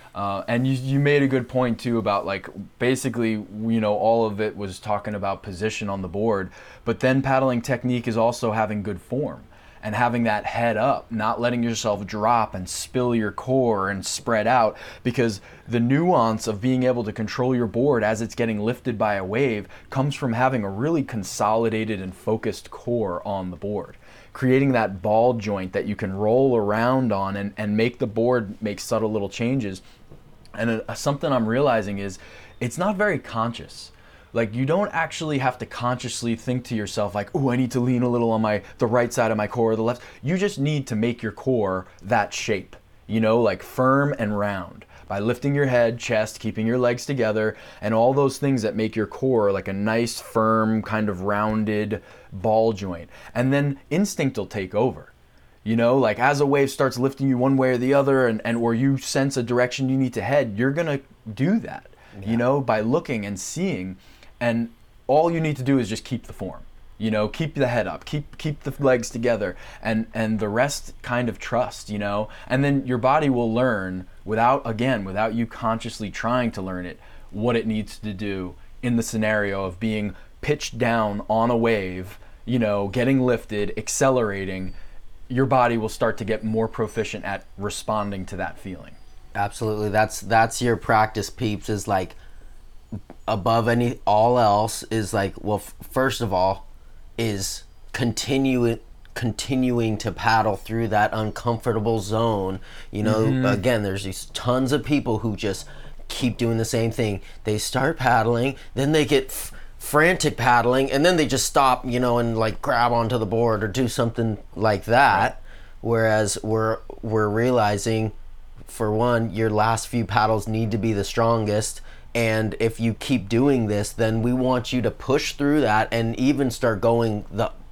Uh, and you, you made a good point too about like basically you know all of it was talking about position on the board, but then paddling technique is also having good form and having that head up, not letting yourself drop and spill your core and spread out because the nuance of being able to control your board as it's getting lifted by a wave comes from having a really consolidated and focused core on the board. Creating that ball joint that you can roll around on and, and make the board make subtle little changes And uh, something I'm realizing is it's not very conscious. Like you don't actually have to consciously think to yourself like, "Oh, I need to lean a little on my the right side of my core or the left." You just need to make your core that shape, you know, like firm and round by lifting your head, chest, keeping your legs together, and all those things that make your core like a nice, firm, kind of rounded ball joint. And then instinct will take over. You know, like as a wave starts lifting you one way or the other, and, and or you sense a direction you need to head, you're gonna do that. Yeah. You know, by looking and seeing, and all you need to do is just keep the form you know keep the head up keep keep the legs together and and the rest kind of trust you know and then your body will learn without again without you consciously trying to learn it what it needs to do in the scenario of being pitched down on a wave you know getting lifted accelerating your body will start to get more proficient at responding to that feeling absolutely that's that's your practice peeps is like above any all else is like well f- first of all is continuing continuing to paddle through that uncomfortable zone. You know, mm-hmm. again, there's these tons of people who just keep doing the same thing. They start paddling, then they get f- frantic paddling, and then they just stop, you know, and like grab onto the board or do something like that. Whereas we're we're realizing, for one, your last few paddles need to be the strongest and if you keep doing this, then we want you to push through that and even start going the